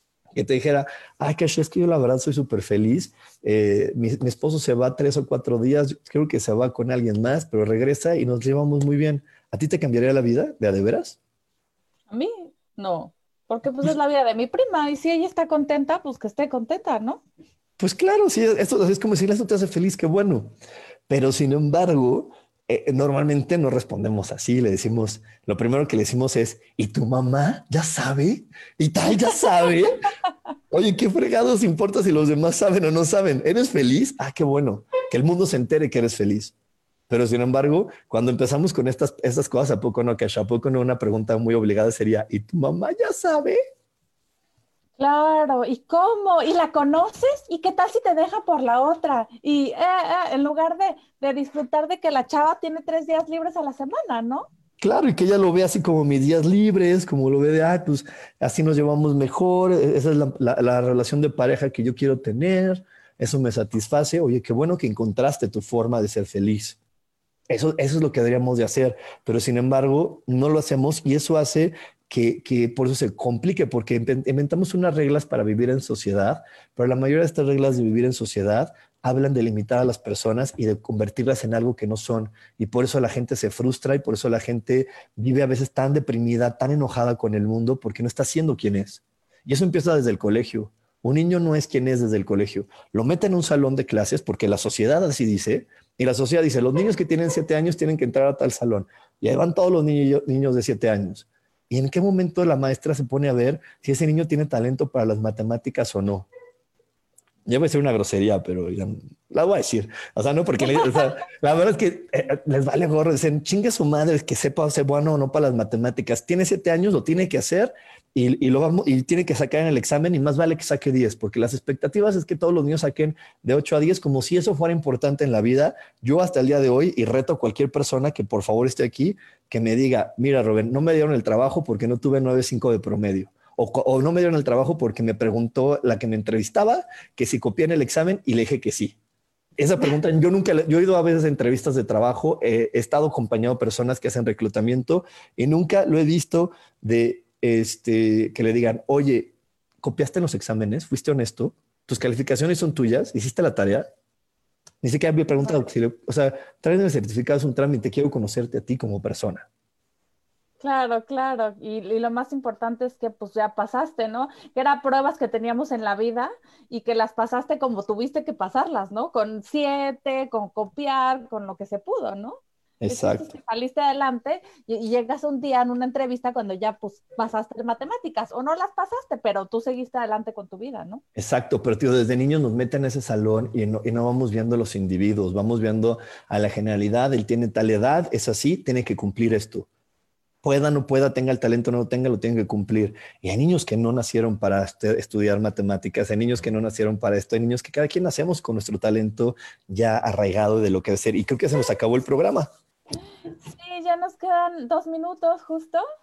que te dijera, ay, Kasha, es que yo la verdad soy súper feliz. Eh, mi, mi, esposo se va tres o cuatro días, creo que se va con alguien más, pero regresa y nos llevamos muy bien. ¿A ti te cambiaría la vida de a de veras? A mí, no. Porque pues es la vida de mi prima y si ella está contenta, pues que esté contenta, ¿no? Pues claro, sí, esto es como decirle, esto te hace feliz, qué bueno. Pero sin embargo, eh, normalmente no respondemos así, le decimos, lo primero que le decimos es, ¿y tu mamá ya sabe? ¿Y tal ya sabe? Oye, ¿qué fregados importa si los demás saben o no saben? ¿Eres feliz? Ah, qué bueno, que el mundo se entere que eres feliz. Pero sin embargo, cuando empezamos con estas, estas cosas, ¿a poco no, que ¿A poco no? Una pregunta muy obligada sería, ¿y tu mamá ya sabe? Claro, ¿y cómo? ¿Y la conoces? ¿Y qué tal si te deja por la otra? Y eh, eh, en lugar de, de, disfrutar de que la chava tiene tres días libres a la semana, ¿no? Claro, y que ella lo ve así como mis días libres, como lo ve de, ah, pues así nos llevamos mejor, e-, esa es la, la, la relación de pareja que yo quiero tener, eso me satisface, oye, qué bueno que encontraste tu forma de ser feliz. Eso, eso es lo que deberíamos de hacer, pero sin embargo no lo hacemos y eso hace que, que, por eso se complique, porque inventamos unas reglas para vivir en sociedad, pero la mayoría de estas reglas de vivir en sociedad hablan de limitar a las personas y de convertirlas en algo que no son. Y por eso la gente se frustra y por eso la gente vive a veces tan deprimida, tan enojada con el mundo, porque no está siendo quien es. Y eso empieza desde el colegio. Un niño no es quien es desde el colegio. Lo mete en un salón de clases porque la sociedad así dice, y la sociedad dice, los niños que tienen siete años tienen que entrar a tal salón. Y ahí van todos los niños, niños de siete años. ¿Y en qué momento la maestra se pone a ver si ese niño tiene talento para las matemáticas o no? Ya voy a decir una grosería, pero ya, la voy a decir. O sea, no, porque o sea, la verdad es que eh, les vale gorro. Dicen, chingue su madre que sepa ser bueno o no para las matemáticas. Tiene siete años, lo tiene que hacer y, lo vamos, y tiene que sacar en el examen y más vale que saque 10, porque las expectativas es que todos los niños saquen de 8 a 10 como si eso fuera importante en la vida. Yo hasta el día de hoy, y reto a cualquier persona que por favor esté aquí, que me diga, mira, Rubén, no me dieron el trabajo porque no tuve 9.5 de promedio. O, no me dieron el trabajo porque me preguntó la que me entrevistaba que si copié en el examen y le dije que sí. Esa pregunta, yo nunca, yo he ido a veces a entrevistas de trabajo, he estado acompañado de personas que hacen reclutamiento y nunca lo he visto de este, que le digan, oye, ¿copiaste en los exámenes? ¿Fuiste honesto? ¿Tus calificaciones son tuyas? ¿Hiciste la tarea? Ni siquiera me preguntado, o sea, tráeme el certificado, es un trámite, quiero conocerte a ti como persona. Claro, claro. Y, y, lo más importante es que pues ya pasaste, ¿no? Que eran pruebas que teníamos en la vida y que las pasaste como tuviste que pasarlas, ¿no? Con siete, con copiar, con lo que se pudo, ¿no? Exacto. saliste adelante y, llegas un día en una entrevista cuando ya pues pasaste matemáticas o no las pasaste, pero tú seguiste adelante con tu vida, ¿no? Exacto, pero tío, desde niños nos meten en ese salón y no, y no vamos viendo a los individuos, vamos viendo a la generalidad, él tiene tal edad, es así, tiene que cumplir esto. Pueda, no pueda, tenga el talento, no lo tenga, lo tiene que cumplir. Y hay niños que no nacieron para este, estudiar matemáticas, hay niños que no nacieron para esto, hay niños que cada quien nacemos con nuestro talento ya arraigado de lo que hacer. Y creo que se nos acabó el programa. Sí, ya nos quedan dos minutos justo.